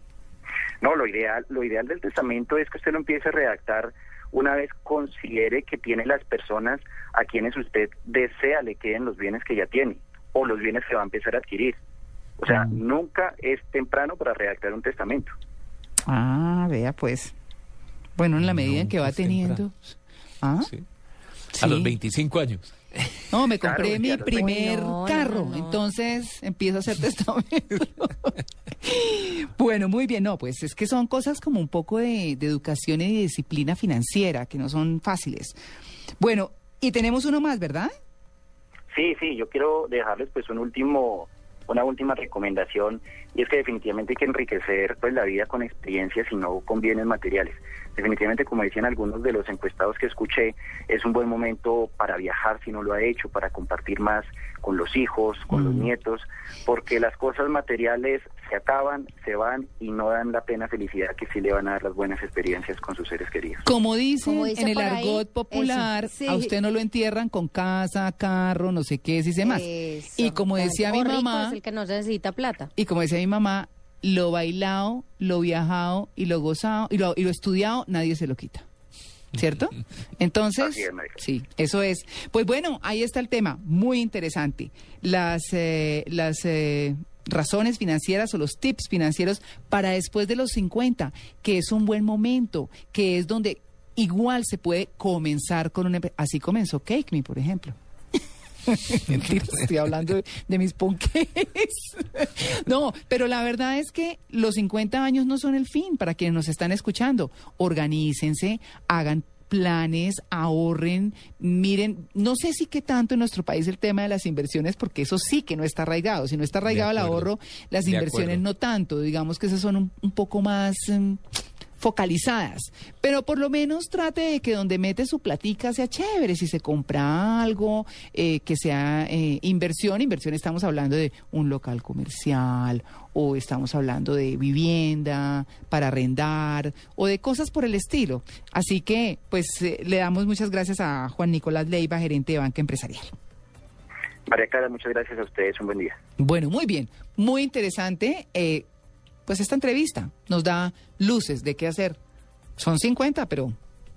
No, lo ideal, lo ideal del testamento es que usted lo empiece a redactar una vez considere que tiene las personas a quienes usted desea le queden los bienes que ya tiene o los bienes que va a empezar a adquirir. O sea, nunca es temprano para redactar un testamento. Ah, vea pues. Bueno, en la medida en que va es teniendo... ¿Ah? A los Sí. 25 años. No, me compré mi primer no, carro, no, no. entonces empiezo a hacer testamento. bueno, muy bien, no, pues es que son cosas como un poco de, de educación y de disciplina financiera, que no son fáciles. Bueno, y tenemos uno más, ¿verdad? Sí, sí, yo quiero dejarles pues un último, una última recomendación y es que definitivamente hay que enriquecer pues la vida con experiencias y no con bienes materiales. Definitivamente, como decían algunos de los encuestados que escuché, es un buen momento para viajar si no lo ha hecho, para compartir más con los hijos, con los nietos, porque las cosas materiales se acaban, se van y no dan la pena felicidad que sí le van a dar las buenas experiencias con sus seres queridos. Como dicen Como dice en el ahí, argot popular, sí. a usted no lo entierran con casa, carro, no sé qué, si se más. Eso, Y como decía O mi rico mamá, es el que no necesita plata. y como decía mi mamá, lo bailado, lo viajado y lo gozado y lo, y lo estudiado, nadie se lo quita. ¿Cierto? Entonces, es, sí, eso es. Pues bueno, ahí está el tema, muy interesante. Las, eh, las eh, razones financieras o los tips financieros para después de los 50, que es un buen momento, que es donde igual se puede comenzar con un... Así comenzó Cake Me, por ejemplo. Mentira, estoy hablando de, de mis ponques. No, pero la verdad es que los 50 años no son el fin para quienes nos están escuchando. Organícense, hagan planes, ahorren, miren, no sé si qué tanto en nuestro país el tema de las inversiones, porque eso sí que no está arraigado. Si no está arraigado el ahorro, las inversiones acuerdo. no tanto. Digamos que esas son un, un poco más... mm, focalizadas, pero por lo menos trate de que donde mete su platica sea chévere, si se compra algo, eh, que sea eh, inversión, inversión estamos hablando de un local comercial o estamos hablando de vivienda para arrendar o de cosas por el estilo. Así que pues eh, le damos muchas gracias a Juan Nicolás Leiva, gerente de Banca Empresarial. María Clara, muchas gracias a ustedes, un buen día. Bueno, muy bien, muy interesante. eh, pues esta entrevista nos da luces de qué hacer. Son 50, pero